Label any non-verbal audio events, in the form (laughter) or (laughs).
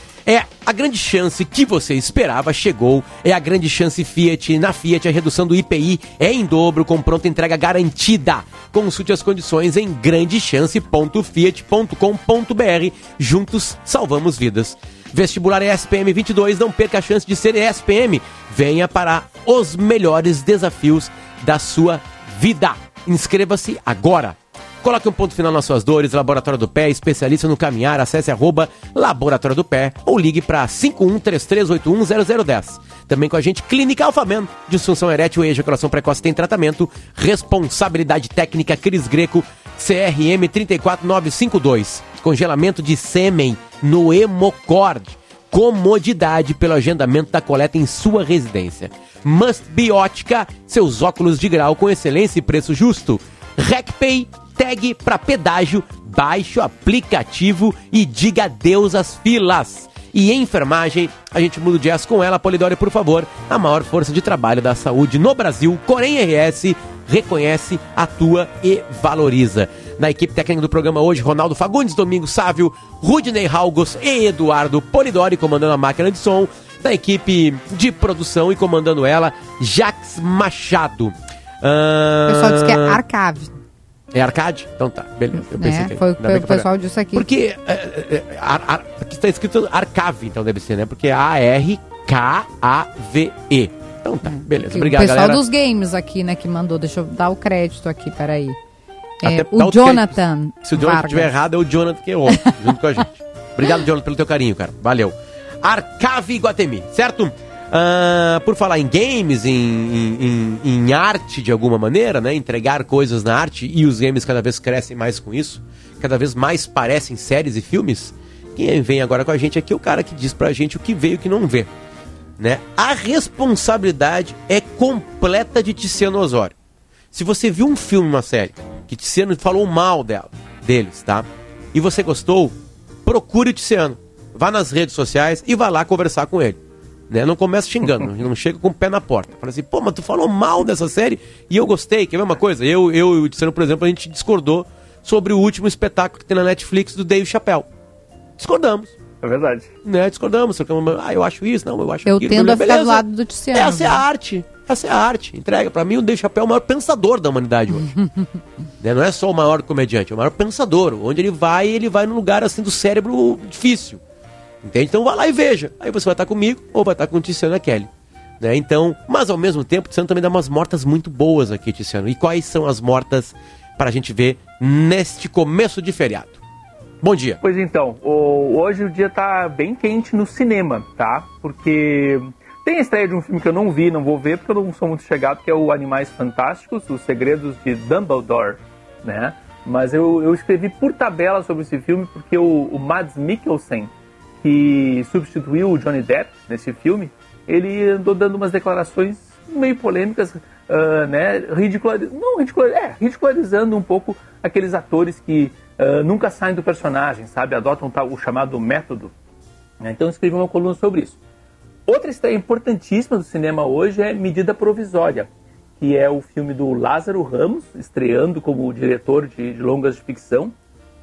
É, a grande chance que você esperava chegou. É a grande chance Fiat. Na Fiat, a redução do IPI é em dobro, com pronta entrega garantida. Consulte as condições em grandechance.fiat.com.br. Juntos, salvamos vidas. Vestibular ESPM 22, não perca a chance de ser ESPM. Venha para os melhores desafios da sua vida. Inscreva-se agora. Coloque um ponto final nas suas dores. Laboratório do Pé, especialista no caminhar. Acesse arroba Laboratório do Pé ou ligue para 5133810010. Também com a gente, Clínica Alfamen. Disfunção erétil e ejaculação precoce tem tratamento. Responsabilidade técnica Cris Greco, CRM 34952. Congelamento de sêmen no Hemocord. Comodidade pelo agendamento da coleta em sua residência. Must Be Ótica, seus óculos de grau com excelência e preço justo. RecPay, tag para pedágio, baixe o aplicativo e diga adeus às filas. E enfermagem, a gente muda o jazz com ela, Polidori, por favor, a maior força de trabalho da saúde no Brasil, Corém RS, reconhece, atua e valoriza. Na equipe técnica do programa hoje, Ronaldo Fagundes, Domingos Sávio, Rudney Halgos e Eduardo Polidori comandando a máquina de som. Da equipe de produção e comandando ela, Jax Machado. Ah, O pessoal diz que é arcave. É arcade? Então tá, beleza. Eu pensei né? que Foi o que o pessoal disse aqui. Porque é, é, é, está escrito arcave, então deve ser, né? Porque é A-R-K-A-V-E. Então tá, beleza. Obrigado, o pessoal galera. dos games aqui, né, que mandou. Deixa eu dar o crédito aqui, peraí. É, o Jonathan. Se o Jonathan estiver errado, é o Jonathan que errou, (laughs) junto com a gente. Obrigado, Jonathan, pelo teu carinho, cara. Valeu. Arcave Guatemi, certo? Ah, por falar em games, em, em, em- em arte de alguma maneira, né? Entregar coisas na arte e os games cada vez crescem mais com isso, cada vez mais parecem séries e filmes. Quem vem agora com a gente aqui é o cara que diz pra gente o que veio e o que não vê. Né? A responsabilidade é completa de Tiziano Osório. Se você viu um filme, uma série, que Tiziano falou mal dela, deles, tá? E você gostou, procure o Tiziano. Vá nas redes sociais e vá lá conversar com ele. Né? Não começa xingando, (laughs) não- chega com o pé na porta. Fala assim, pô, mas tu falou mal dessa série e eu gostei. Quer ver uma coisa? Eu, eu e o Tiziano, por exemplo, a gente discordou sobre o último espetáculo que tem na Netflix do Dave Chappelle. Discordamos. É verdade. Né? Discordamos. trocamos, Ah, eu acho isso, não, eu acho Eu aquilo. tendo a ficar beleza. do lado do Tiziano. Essa é a arte. Essa é a arte. Entrega. Pra mim, o Dave Chappelle é o maior pensador da humanidade hoje. (laughs) Né? Não é só o maior comediante, é o maior pensador. Onde ele vai, ele vai num lugar assim do cérebro difícil. Entende? Então vá lá e veja. Aí você vai estar comigo ou vai estar com o Tiziano e a Kelly. Né? Então, mas ao mesmo tempo, o Tiziano também dá umas mortas muito boas aqui, Tiziano. E quais são as mortas para a gente ver neste começo de feriado? Bom dia. Pois então, o- hoje o dia tá bem quente no cinema, tá? Porque tem a estreia de um filme que eu não vi, não vou ver porque eu não sou muito chegado, que é o Animais Fantásticos, Os Segredos de Dumbledore, né? Mas eu, eu escrevi por tabela sobre esse filme porque o, o Mads Mikkelsen, que substituiu o Johnny Depp nesse filme, ele andou dando umas declarações meio polêmicas, ah, né? Ridicula- não, ridicula- é, ridicularizando um pouco aqueles atores que ah, nunca saem do personagem, sabe? Adotam o chamado método. né? Então escrevi uma coluna sobre isso. Outra estreia importantíssima do cinema hoje é Medida Provisória, que é o filme do Lázaro Ramos, estreando como diretor de, de longas de ficção,